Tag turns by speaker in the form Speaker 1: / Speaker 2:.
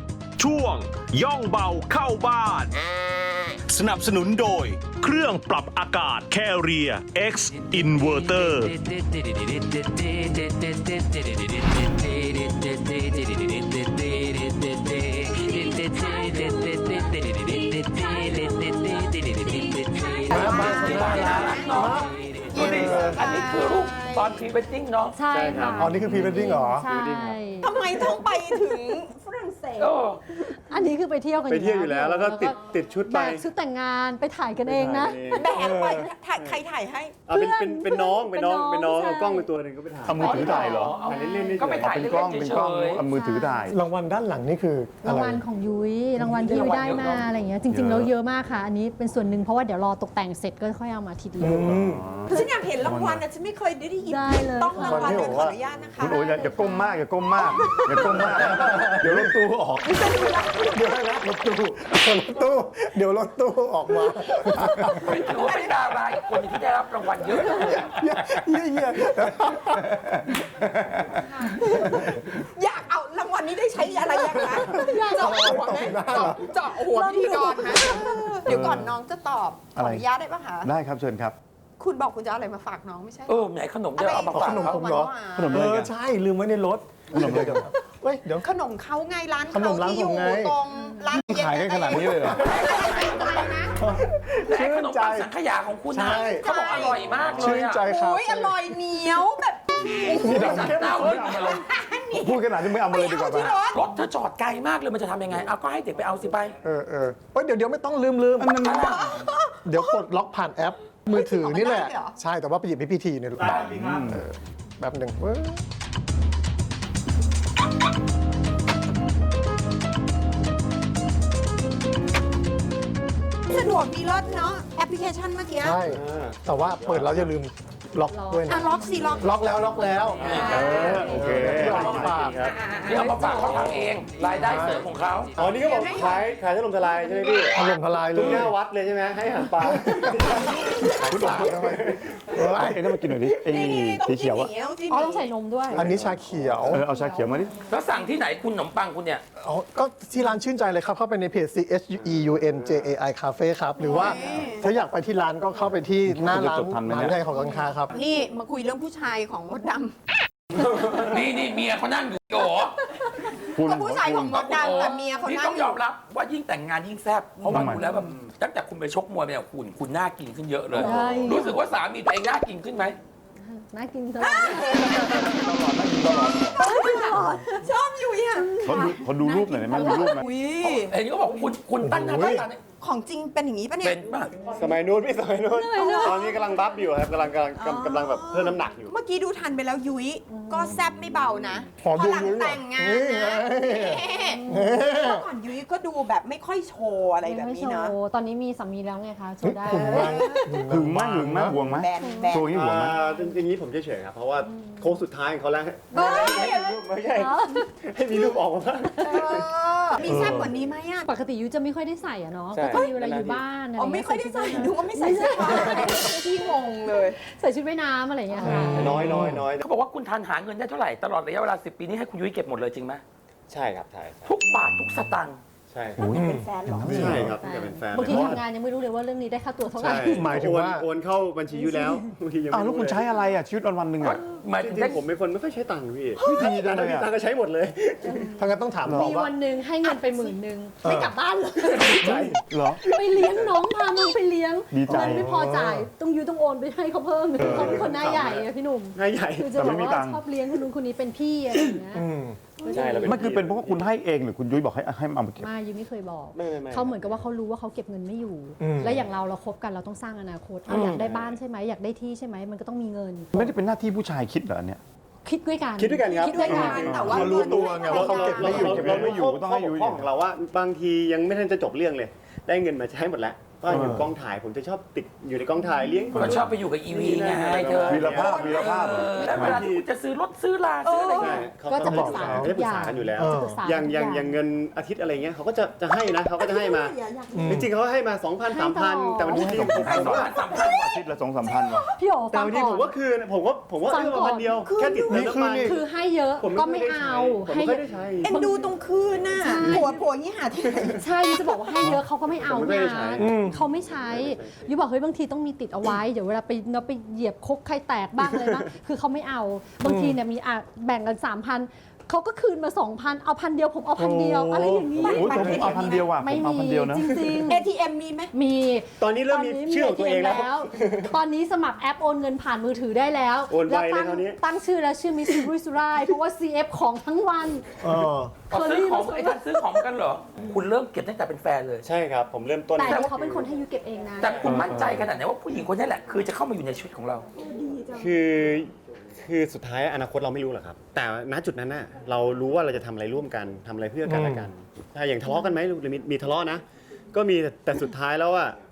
Speaker 1: ย่องเบาเข้าบ้าน สนับสนุนโดย เครื่องปรับอากาศ Carrier X Inverter
Speaker 2: ดูดิอันนี้คือรูปตอนพรีเวดดิ้งเนาะ
Speaker 3: ใช่ค่ะ
Speaker 4: อ๋อนี่คือพรีเวดดิ้งเหรอ
Speaker 3: ใช่
Speaker 5: ทำไมต้องไปถึงฝรั่งเศส
Speaker 2: เออ
Speaker 3: อันนี้คือไปเที่ยวกัน
Speaker 4: ไปเที่ยวอยู่แล้วแล้วก็ติดติดชุด
Speaker 3: แบ
Speaker 4: ไป
Speaker 3: กชุดแต่งงานไปถ่ายกันเองนะ
Speaker 5: แบกไปถ่ายใครถ่ายให้
Speaker 4: อะเป็นเป็นเป็นน้องเป็นน้อง
Speaker 3: เป็
Speaker 4: เป็นน
Speaker 3: น้
Speaker 4: น้
Speaker 3: อ
Speaker 4: องง
Speaker 3: ใช่
Speaker 4: เอากล้องเป็นตัวหนึ่งก็ไปถ่าย
Speaker 6: เอามือถือถ่ายเหรอ
Speaker 4: ถ่ายเล่นๆเฉยๆ
Speaker 2: ก็ไปถ่าย
Speaker 6: เป็น
Speaker 2: เล่
Speaker 6: กล้อง
Speaker 2: นๆ
Speaker 6: เป็น
Speaker 2: เฉ
Speaker 6: กล้อง
Speaker 2: ย
Speaker 6: เอามือถือถ่าย
Speaker 4: รางวัลด้านหลังนี่คืออะ
Speaker 3: ราง
Speaker 4: ไร
Speaker 3: วัลของยุ้ยรางวัลที่ยุ้ยได้มาอะไรอย่างเงี้ยจริงๆแล้วเยอะมากค่ะ อันนี้เป็นส่วนหนึ่งเพราะว่าเดี๋ยวรอตกแต่งเสร็จก็ค่อยเอามาทีเดียว
Speaker 5: ฉันอยากเห็นรางวัลนะฉันไม่เคยได้หยิบ
Speaker 3: ได้เลย
Speaker 5: ต้องรางวัล
Speaker 4: รางวัลที่
Speaker 5: เลย
Speaker 4: บอก
Speaker 5: ขอ
Speaker 4: ว่า
Speaker 5: อนุญาตนะคะ
Speaker 6: คุณโอ้ยอย่าอย่าก้มมากอย่าก้มมากอย่าก้มมาก เดี๋ยวรถตู้ออก
Speaker 4: เดี๋ยวนะรถตู้รถตู้ เดี๋ยวรถตู้ออกมา
Speaker 2: ๆถือว่าเป็นดาราอีกคนหนึ่งที่ได้รับรางวัลเยอะ
Speaker 4: เยี่ยเยี่ย
Speaker 5: อยากเอารางวัลนี้ได้ใช้อะไรยังไงเจาะหัวไหมเจาะเจาะหัวพิธีกรไหมเดี๋ยวก่อนน้องจะตอบขออนุญาตได้ปะคะ
Speaker 6: ได้ครับเชิญครับ
Speaker 5: คุณบอกคุณจะเอาอะไรมาฝากน้องไม่ใช่
Speaker 2: เออ ไหนขนมจะเอามาฝาก
Speaker 4: ขนม
Speaker 2: เขา
Speaker 4: ผมเหรอ
Speaker 6: ขนม
Speaker 4: เอ
Speaker 6: อะไร
Speaker 4: อ
Speaker 6: กัน
Speaker 4: ใช่ลืมไว้ในรถขนมอะไรกันเฮ้ยเดี๋ยว
Speaker 5: ขนมเขาไงร้าน
Speaker 4: ขน
Speaker 5: เขา
Speaker 4: มร้าน
Speaker 5: ที่อ
Speaker 4: ผม
Speaker 5: ยู่
Speaker 4: ไง
Speaker 5: ตรงร้านเย็น
Speaker 6: ขายได้ขนาดนี้เลยเหรอ
Speaker 5: อะไรนะ
Speaker 2: แต่ขนมปังสังขยาของคุณนะ
Speaker 4: ใช่
Speaker 2: เขาบอกอร่อยมากเล
Speaker 4: ชื่
Speaker 2: ย
Speaker 4: น
Speaker 2: อะ
Speaker 4: ใจครับ
Speaker 5: โอ้ยอร่อยเหนียวแบบ
Speaker 4: มีดำเข้ม
Speaker 2: เอา
Speaker 4: ข้น
Speaker 2: เลย
Speaker 6: พูดขนาดนี้ไม่เอามาเลยดีกว่า
Speaker 5: ที่
Speaker 6: ป่ะ
Speaker 5: รถ
Speaker 2: รถเธอจอดไกลมากเลยมันจะทำยังไงเอาก็ให้เด็กไปเอาสิไป
Speaker 4: เออเออเฮ้ยเดี๋ยวเดี๋ยวไม่ต้องลืมลืมเดี๋ยวกดล็อกผ่านแอป มือถือนี่แหละ ใช่แต่ว่าไปหยิบให้พี่ทีเนี่ยเออแบบหนึ่งเว้ย
Speaker 5: สะดวกดีรถเนาะแอปพลิเคชันเมื่อกี้
Speaker 4: ใช่ แต่ว่าเปิดแล้วอย่าลืม ล็อกด้วย
Speaker 5: อะ
Speaker 4: นะ
Speaker 5: ล็อกสิล็อก
Speaker 4: ล็อกแล้วล็อกแล้ว
Speaker 6: เออโอเค
Speaker 4: ที่เอามาฝาก
Speaker 2: ที่เอามาฝากเขาทำเอง รายได้เสริมของเขา
Speaker 7: อ๋อนี่ก็บอกขายขายถล่มทลายใช่ไหมพี่
Speaker 4: ถล่มทลายเล
Speaker 7: ทุ
Speaker 4: ย
Speaker 7: กหน้าวัดเลยใช่ไหมให้อาหารปลา
Speaker 4: คุณฝากทำไมเออ
Speaker 6: ไอ้นั่นมากินหน่อยดิไอ้
Speaker 5: นี่นี่ต้อง
Speaker 6: สี
Speaker 5: กิ
Speaker 6: เขี
Speaker 5: น
Speaker 6: ยว
Speaker 5: ห
Speaker 6: อะ
Speaker 5: นีต้องกิน
Speaker 3: อ๋อ
Speaker 5: ห
Speaker 3: ต้องใส่นมด้วย
Speaker 4: อันนี้ชาเขียว
Speaker 6: เออเอาชาเขียวมาดิ
Speaker 2: แล้วสั่งที่ไหนคุณขนมปังคุณเนี่ย
Speaker 4: อ๋อก็ที่ร้านชื่นใจเลยครับเข้าไปในเพจ C H E U N J A I Cafe ครับหรือว่าถ้าอยากไปที่ร้านก็เข้าไปที่หน้าร้าน
Speaker 6: จดทันไหม
Speaker 4: ร้า
Speaker 6: เนี่
Speaker 4: น
Speaker 6: ย
Speaker 4: ไทยของการค้าครับ
Speaker 5: นี่มาคุยเรื่องผู้ชายของมดด
Speaker 2: นี่นี่เมียเขานั่งอยู่โอ้ำ
Speaker 5: ก็ผู้ชายของมดดำแต่เมียเขา
Speaker 2: นี่
Speaker 5: นั่
Speaker 2: ต้องง
Speaker 5: อย
Speaker 2: อยู่มรับว่ายิ่งแต่งงานยิ่งแซ่บเพราะว่า
Speaker 6: ทำไม
Speaker 2: คุณแล้วแบบตั้งแต่คุณไปชกมวยเนี่ยคุณคุณน่ากินขึ้นเยอะเลย
Speaker 3: ใช่
Speaker 2: รู้สึกว่าสามีตัวเองน่ากินขึ้นไหม
Speaker 3: น่ากินตลอด
Speaker 5: ชอบอยู่อะ
Speaker 6: เขาดูเขาดูรูปหน่อยได้ไหมมีรูปไหม
Speaker 5: อุ้ย
Speaker 2: เห็นเขาบอกคุณคุณตั้งหน้าตั้งตาเนี่ย
Speaker 5: ของจริงเป็นอย่างนี้ปะเนี่
Speaker 2: เป็
Speaker 5: ย
Speaker 2: นป่ะ
Speaker 7: สมัยนู้นพี่สมัยนู้นตอนนี้กำลังบัฟอยู่ครับกำลังกำลังกำกำลังแบบเพิ่มน้ำหนักอยู่
Speaker 5: เมื่อกี้ดูทันไปแล้วยุ้ยก็แซบไม่เบานะ
Speaker 4: ขอ
Speaker 5: พ
Speaker 4: ดู
Speaker 5: อหลัง
Speaker 4: ยุ้ยหน่อย
Speaker 5: แต่งงาน
Speaker 4: นี่
Speaker 5: นะ
Speaker 4: ไง
Speaker 5: เมื่อก่อนยุ้ยก็ดูแบบไม่ค่อยโชว์อะไรแบบ
Speaker 3: ไม่
Speaker 5: นี้
Speaker 3: โช
Speaker 5: นะ
Speaker 3: ว์ตอนนี้มีสามีแล้วไงคะโชว์ได้
Speaker 4: หุ่นวาง
Speaker 6: หึงไหมหึงไหมห่วงไหม
Speaker 5: แบนแบน
Speaker 6: โชว์นี่ห่วงไหม
Speaker 7: อ่าจริงๆนี้ผมเฉยๆครับ เพราะว่าโค้งสุดท้ายของเขาแล้ว
Speaker 5: เฮ้ย
Speaker 7: ไม่ใช่ให้มีรูปออกมาบ้าง
Speaker 5: เออมีแซบกว่านี้ไหมอะ
Speaker 3: ปกติยุ้ยจะไม่ค่อยได้ใส่อะเนาะ
Speaker 7: ใช่
Speaker 3: ก็จะมีเวลาอยู่บ้านอะไร
Speaker 5: อ๋อ
Speaker 3: เงี้
Speaker 5: ไม่ค่อยได้ใส่
Speaker 3: ชุ
Speaker 5: ดูว่าไม่ใส่เสื้อผ้าที่งงเลย
Speaker 3: ใส่ชุดว่ายน้ำอะไรอย่างเงี้ยค่ะ
Speaker 7: น้อยน้อยน้อย
Speaker 2: เขาบอกว่าคุณทันหาเงินได้เท่าไหร่ตลอดระยะเวลา 10 ปีนี้ให้คุณยุ้ยเก็บหมดเลยจริงไหม
Speaker 7: ใช่ครับใช่ใช่
Speaker 2: ทุกบาททุกสตางค์
Speaker 7: ใช่
Speaker 5: เป็นแฟนเหรอ
Speaker 7: ใช่ครับจะเป็นแฟน
Speaker 3: บางที
Speaker 7: เพระ
Speaker 3: ทำงานยังไม่รู้เลยว่าเรื่องนี้ได้ค่าตัวเท่าไหร่
Speaker 7: ใช่
Speaker 4: หมายถึงว่า
Speaker 7: โอนโอนเข้าบัญชีอยู่แล้วบางทียัง
Speaker 6: อ้าว
Speaker 7: ไม่
Speaker 6: แล้ว
Speaker 7: รู้
Speaker 6: คุณ
Speaker 7: เลย
Speaker 6: ใช้อะไรอะชีวิตวันวันๆหนึ่งอะ
Speaker 2: หมาย
Speaker 7: จ
Speaker 2: ถึง
Speaker 7: ริ
Speaker 2: ได้
Speaker 7: งๆผมเป็นคนไม่ค่อยใช้ตังค์พี่
Speaker 6: ดีจังเลย
Speaker 7: มี
Speaker 6: อะ
Speaker 7: ตังค์ก็ใช้หมดเลย
Speaker 4: ถ้างั้นต้องถามต่อ
Speaker 3: มี
Speaker 4: ว่า
Speaker 3: วันหนึ่งให้เงินไปหมื่นหนึ่งไม่กลับบ้านเลย
Speaker 6: เหรอ
Speaker 3: ไปเลี้ยงน้องพามึงไปเลี้ยง
Speaker 6: ดีใจ
Speaker 3: เงินไม่พอจ่ายต้องยูต้องโอนไปให้เขาเพิ่มเขาเป็นคนหน้าใหญ่อะพี่หนุ่ม
Speaker 7: ง่ายใหญ่
Speaker 3: คือจะบอกว่าชอบเลี้ยงคนนู้นคนนี้เป็นพี่อะไรอย่างเงี้ย
Speaker 4: อืม
Speaker 7: ใช่เราเป็น
Speaker 6: ไม่คือเป็นเพราะว่าคุณให้เองหรือคุณยุ้ยบอกให้ให้เอามาเก็บ
Speaker 3: มายูไม่เคยบอก
Speaker 7: ไม่ไม่ไม่
Speaker 3: เขาเหมือนกับว่าเขารู้ว่าเขาเก็บเงินไม่อยู่
Speaker 4: อืม
Speaker 3: และอย่างเราเราคบกันเราต้องสร้างอนาคตเอาอยากได้บ้านใช่ไหมอยากได้ที่ใช่ไหมมันก็ต้องมีเงิน
Speaker 6: ไม่ได้เป็นหน้าที่ผู้ชายคิดเหรออันเนี่ย
Speaker 3: คิดด้วยกัน
Speaker 7: คิดด้วยกันครับ
Speaker 5: คิดด้วยกันแต่ว่า
Speaker 4: เขารู้ตัวไงว่าเขาเก็บไม่อยู่
Speaker 7: เรา
Speaker 6: เก็บไม่อยู่
Speaker 7: เรา
Speaker 6: ก็ต้องให้อยู่
Speaker 7: ข้บกพร่องของเราว่าบางทียังไม่ทันจะจบเรื่องเลย ได้เงินมาใช้หมดแล้ว ว่าอยู่กองถ่ายผมจะชอบติดอยู่ในกองถ่ายเลี้ยง
Speaker 2: ก็ชอบไปอยู่กับอีวีไงเธอ
Speaker 6: วีรภาพวีรภาพ
Speaker 2: เออแล้วเวลาที่คุณจะซื้อรถซื้อลาซื้ออะไร
Speaker 7: ใช่
Speaker 2: เงี้ย
Speaker 7: เขา
Speaker 3: ก็จะ
Speaker 7: เขา
Speaker 3: ปรึกษา
Speaker 7: เขาจะปรึกษากันอยู่แล้ว
Speaker 4: เออ
Speaker 3: ปรึกษา
Speaker 7: อย่างอย่าง
Speaker 3: ทุก
Speaker 7: อย่างเงินอาทิตย์อะไรเงี้ยเขาก็จะจะให้นะเขาก็จะให้มา จริงๆเขาให้มา 2,000 3,000แต่วันนี้ผม
Speaker 2: ให้สองพันสามพัน
Speaker 6: อาทิตย์ละสองสามพันว่ะ
Speaker 3: พี่โอ
Speaker 7: แต่
Speaker 3: ฟัง
Speaker 7: วันนี้
Speaker 3: ก่
Speaker 7: ผ
Speaker 3: อ
Speaker 7: ม
Speaker 3: น
Speaker 7: ก็คืนผมก็ผมก็
Speaker 3: ฟัง
Speaker 7: เอื้อ
Speaker 3: ก่
Speaker 7: มา
Speaker 3: อน
Speaker 7: พันเดียวแค่ติดเติมน้ำมัน
Speaker 3: คือให้เยอะ
Speaker 7: ผมไม่
Speaker 3: ก็
Speaker 7: ค่
Speaker 3: ไม่
Speaker 7: อยได้ใช้
Speaker 3: เอา
Speaker 7: ผม
Speaker 3: ให้
Speaker 7: ไม่ค่อยได้ใช้
Speaker 5: เอ็นดูตรงคืนน่ะผัวผัวยี่หาที่ไหน
Speaker 3: ใช่ยูจะบอกว่าให้เยอะเขาก็ไม่เอา
Speaker 7: ผมไม่ได้ใช้
Speaker 3: งานเขาไม่ใช้ยูบอกเฮ้ยบางทีต้องมีติดเอาไว้ เดี๋ยวเวลาไปเราไปเหยียบคกใครแตกบ้างอะไรบ้างคือเขาไม่เอา บางทีเนี่ยมีอะแบ่งกัน3,000 เขาก็คืนมา 2,000 เอาพันเดียวผมเอาพันเดียวอะไรอย่างนี้
Speaker 6: โอ้ยผมเอาพันเดียวว่ะผ
Speaker 3: ไม่
Speaker 6: มเอา
Speaker 3: มี
Speaker 6: พันเดียวนะ
Speaker 3: จริงๆ
Speaker 5: ATM มีไหม
Speaker 3: มี
Speaker 7: ตอนนี้เริ่มมีชื่อของตัวเองแล้ว
Speaker 3: ตอนนี้สมัครแอปโอนเงินผ่านมือถือได้แล้ว
Speaker 7: โอนไว
Speaker 3: แล้วตั้ง
Speaker 7: เลยคราวนี้
Speaker 3: ตั้งชื่อแล้วชื่อมิสซิรุยสุรายเพราะว่า CF ของทั้งวัน
Speaker 4: เออ
Speaker 2: พอซื้อของไอ้ท่านซื้อของกันเหรอ คุณเริ่มเก็บตั้งแต่เป็นแฟนเลย
Speaker 7: ใช่ครับ ผมเริ่มต้น
Speaker 3: แต่นี่เขาเป็นคนให้ยูเก็บเองนะ
Speaker 2: แต่คุณมั่นใจขนาดไหนว่าผู้หญิงคนนี้แหละ คือจะเข้ามาอยู่ในชีวิตของเรา
Speaker 7: คือ คือสุดท้ายอนาคตเราไม่รู้หรอกครับ แต่ณจุดนั้นน่ะเรารู้ว่าเราจะทำอะไรร่วมกันทำอะไรเพื่อกันและกันถ้าอย่างทะเลาะกันไหมหรือมีมีทะเลาะนะ ก็มีแต่แต่สุดท้ายแล้วอะ